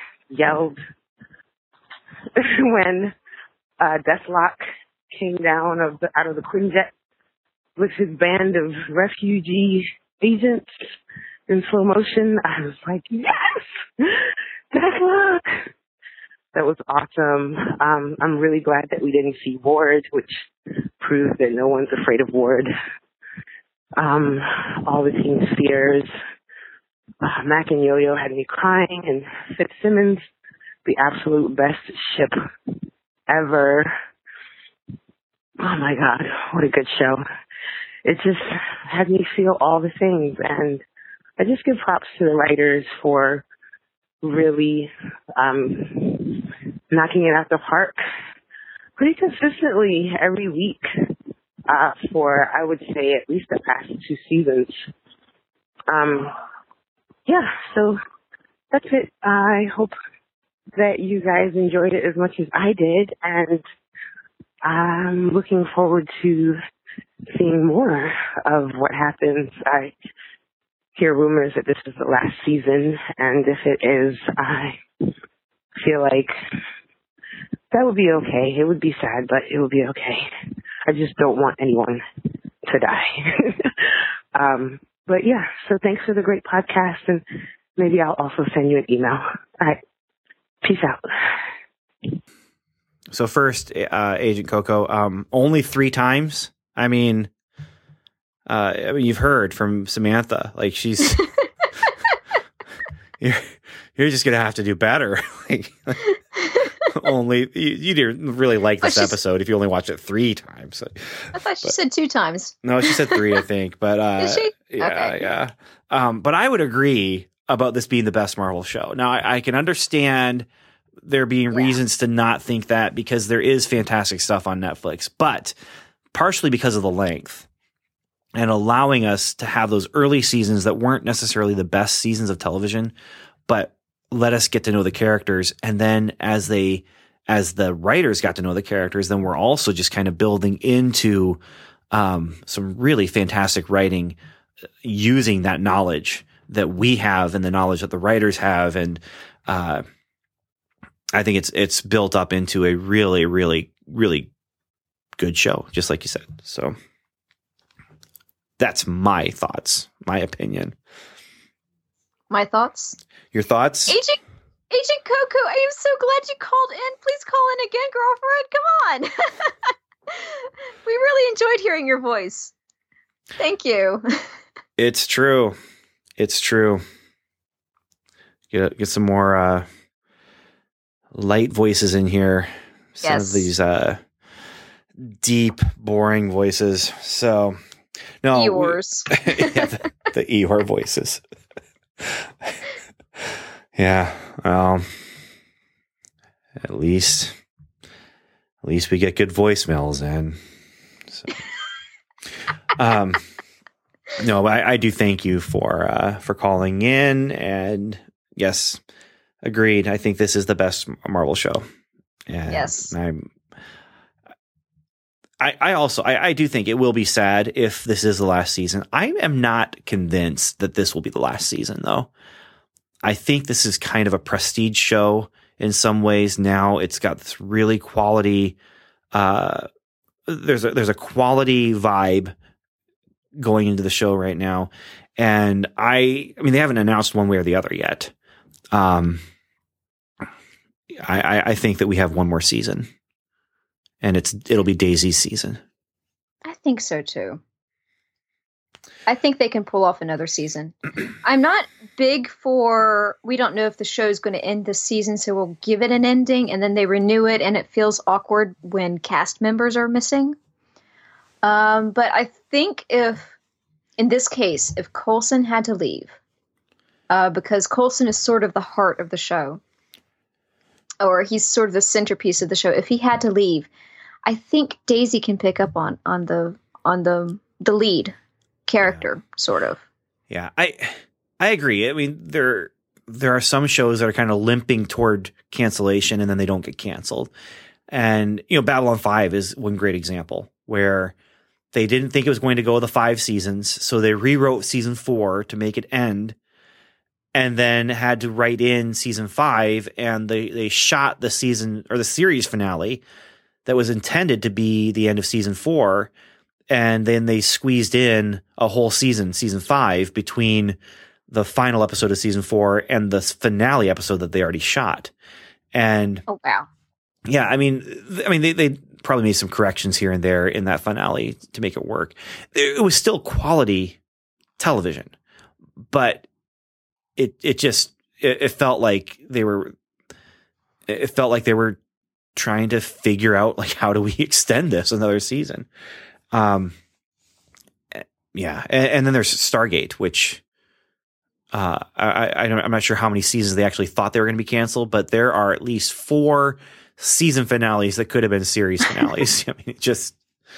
yelled when uh, Deathlok came down of the, out of the Quinjet with his band of refugee agents in slow motion. I was like, yes, Deathlok. That was awesome. Um, I'm really glad that we didn't see Ward, which proves that no one's afraid of Ward um, all the team fears. Uh, Mac and Yo-Yo had me crying, and Fitzsimmons, the absolute best ship ever. Oh my God, what a good show! It just had me feel all the things, and I just give props to the writers for really um, knocking it out the park pretty consistently every week uh, for I would say at least the past two seasons. Um, yeah, so that's it. I hope that you guys enjoyed it as much as I did, and I'm looking forward to seeing more of what happens. I hear rumors that this is the last season, and if it is, I feel like that would be okay. It would be sad, but it would be okay. I just don't want anyone to die. um, but yeah, so thanks for the great podcast, and maybe I'll also send you an email. All right, peace out. So first, uh, Agent Coco, um, only three times. I mean, uh, I mean, you've heard from Samantha, like she's. you're, you're just gonna have to do better. like, only you, you, didn't really like this episode if you only watched it three times. I thought she but, said two times. No, she said three, I think. But uh, Is she? Yeah, okay. yeah. Um, but I would agree about this being the best Marvel show. Now I, I can understand there being yeah. reasons to not think that because there is fantastic stuff on Netflix, but partially because of the length. and allowing us to have those early seasons that weren't necessarily the best seasons of television, but let us get to know the characters. And then as they, as the writers got to know the characters, then we're also just kind of building into um, some really fantastic writing uh, using that knowledge that we have and the knowledge that the writers have. And uh, I think it's it's built up into a really, really, really good show, just like you said. So that's my thoughts, my opinion. My thoughts. Your thoughts, Agent Agent Coco. I am so glad you called in. Please call in again, girlfriend. Come on. we really enjoyed hearing your voice. Thank you. it's true. It's true. Get get some more uh, light voices in here. Some yes. of these uh, deep, boring voices. So no, Eeyores. yeah, the, the Eeyore voices. yeah. Um. At least, at least we get good voicemails in. So, um. No, I, I do thank you for uh, for calling in, and yes, agreed. I think this is the best Marvel show. And yes, I'm I, I also I, I do think it will be sad if this is the last season. I am not convinced that this will be the last season though. I think this is kind of a prestige show in some ways now. It's got this really quality uh there's a there's a quality vibe going into the show right now. And I I mean they haven't announced one way or the other yet. Um I, I think that we have one more season and it's it'll be Daisy's season. I think so too. I think they can pull off another season. I'm not big for we don't know if the show is going to end this season, so we'll give it an ending and then they renew it, and it feels awkward when cast members are missing. Um, but I think if, in this case, if Coulson had to leave, uh, because Coulson is sort of the heart of the show, or he's sort of the centerpiece of the show. If he had to leave, I think Daisy can pick up on on the on the the lead character, yeah. sort of. Yeah, I I agree. I mean, there there are some shows that are kind of limping toward cancellation, and then they don't get canceled. And you know, Babylon Five is one great example where they didn't think it was going to go the five seasons, so they rewrote season four to make it end, and then had to write in season five, and they they shot the season or the series finale that was intended to be the end of season four. And then they squeezed in a whole season, season five, between the final episode of season four and the finale episode that they already shot. And oh wow, yeah, I mean, I mean, they they probably made some corrections here and there in that finale to make it work. It was still quality television, but it it just it, it felt like they were it felt like they were trying to figure out like how do we extend this another season. Um, yeah, and, and then there's Stargate, which uh, I, I am not sure how many seasons they actually thought they were going to be canceled, but there are at least four season finales that could have been series finales. I mean, it just